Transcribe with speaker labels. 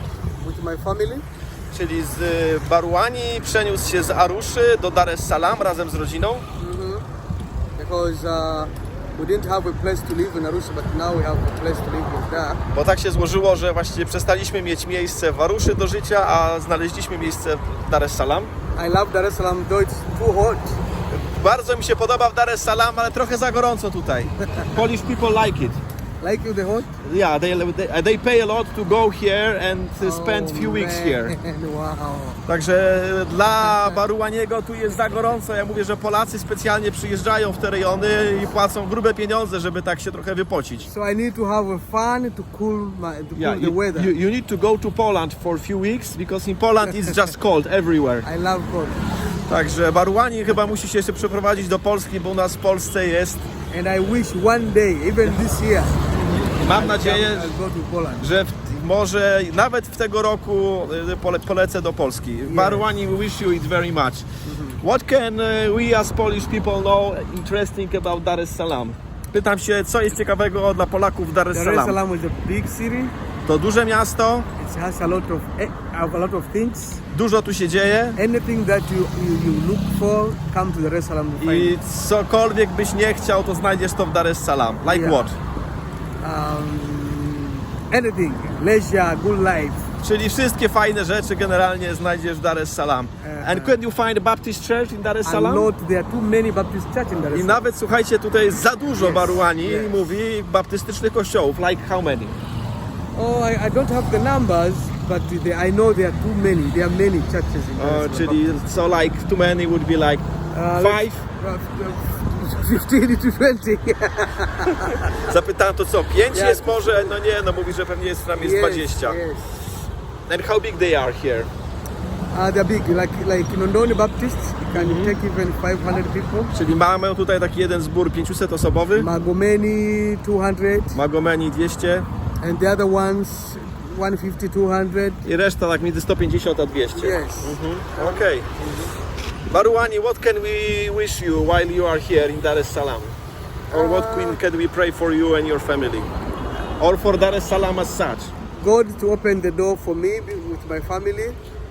Speaker 1: with my family.
Speaker 2: Czyli z y, Barułani przeniósł się z Aruszy do Dar es Salaam razem z rodziną.
Speaker 1: because uh, we didn't have a place to live in Arusha, but now we have a place to live in Dar.
Speaker 2: Bo tak się złożyło, że właściwie przestaliśmy mieć miejsce w Aruszy do życia, a znaleźliśmy miejsce w Dar es Salaam.
Speaker 1: I love Dar es Salaam, though it's too hot.
Speaker 2: Bardzo mi się podoba w Dar es Salaam, ale trochę za gorąco tutaj. Polish people like it.
Speaker 1: Like you, the hot?
Speaker 2: Yeah, they, they, they pay a lot to go here and to spend few weeks
Speaker 1: man.
Speaker 2: here.
Speaker 1: Wow.
Speaker 2: Także dla Barułaniego tu jest za gorąco. Ja mówię, że Polacy specjalnie przyjeżdżają w te rejony i płacą grube pieniądze, żeby tak się trochę wypocić.
Speaker 1: So I need to have a fan to cool my to cool
Speaker 2: Yeah,
Speaker 1: the weather.
Speaker 2: you, you need to go to Poland for few weeks because in Poland it's just cold everywhere.
Speaker 1: I love cold.
Speaker 2: Także Barułani chyba musi się jeszcze przeprowadzić do Polski, bo u nas w Polsce jest.
Speaker 1: And I wish one day, even this year,
Speaker 2: Mam nadzieję, że w, może nawet w tego roku y, pole, polecę do Polski. Baruani, we wish you it very much. What can uh, we as Polish people know interesting about Dar es Salaam? Pytam się, co jest ciekawego dla Polaków w Dar es
Speaker 1: Dar es
Speaker 2: Salaam?
Speaker 1: Salaam is a big city.
Speaker 2: To duże miasto,
Speaker 1: It has a lot of eh, a lot of things.
Speaker 2: dużo tu się dzieje
Speaker 1: Anything that you, you, you look for, come to Dar es Salaam
Speaker 2: i cokolwiek byś nie chciał, to znajdziesz to w Dar es Salaam. Like
Speaker 1: Yeah.
Speaker 2: what?
Speaker 1: Um, anything, leisure, good life.
Speaker 2: Czyli wszystkie fajne rzeczy generalnie znajdziesz w Dar es Salaam.
Speaker 1: E,
Speaker 2: And can you find a Baptist church in Dar es Salaam?
Speaker 1: lot, there are too many Baptist church in Dar es
Speaker 2: I
Speaker 1: Salaam.
Speaker 2: nawet słuchajcie, tutaj za dużo
Speaker 1: Yes,
Speaker 2: Baruani
Speaker 1: yes.
Speaker 2: i mówi baptystycznych kościołów. Like how many?
Speaker 1: Oh, I, I don't have the numbers, but the, I know there are too many. There are many churches in
Speaker 2: O,
Speaker 1: Salaam.
Speaker 2: czyli so like too many would be like
Speaker 1: Uh,
Speaker 2: five.
Speaker 1: Uh, 15 to 20.
Speaker 2: Zapytałem to co, pięć
Speaker 1: Yeah.
Speaker 2: jest może? No nie, no mówi, że pewnie jest tam jest
Speaker 1: Yes,
Speaker 2: 20.
Speaker 1: Yes.
Speaker 2: And how big they are here?
Speaker 1: Uh, they're big, like like in Ondoni Baptist, you can take even 500 people.
Speaker 2: Czyli mamy tutaj taki jeden zbór 500 osobowy,
Speaker 1: Magomeni 200,
Speaker 2: Magomeni 200
Speaker 1: and the other ones 150, 200.
Speaker 2: i reszta tak między 150 a 200.
Speaker 1: Yes.
Speaker 2: Okay. Baruani, what can we wish you while you are here in Dar es Salaam? Or what can, can we pray for you and your family? Or for Dar es Salaam as such?
Speaker 1: God to open the door for me with my family.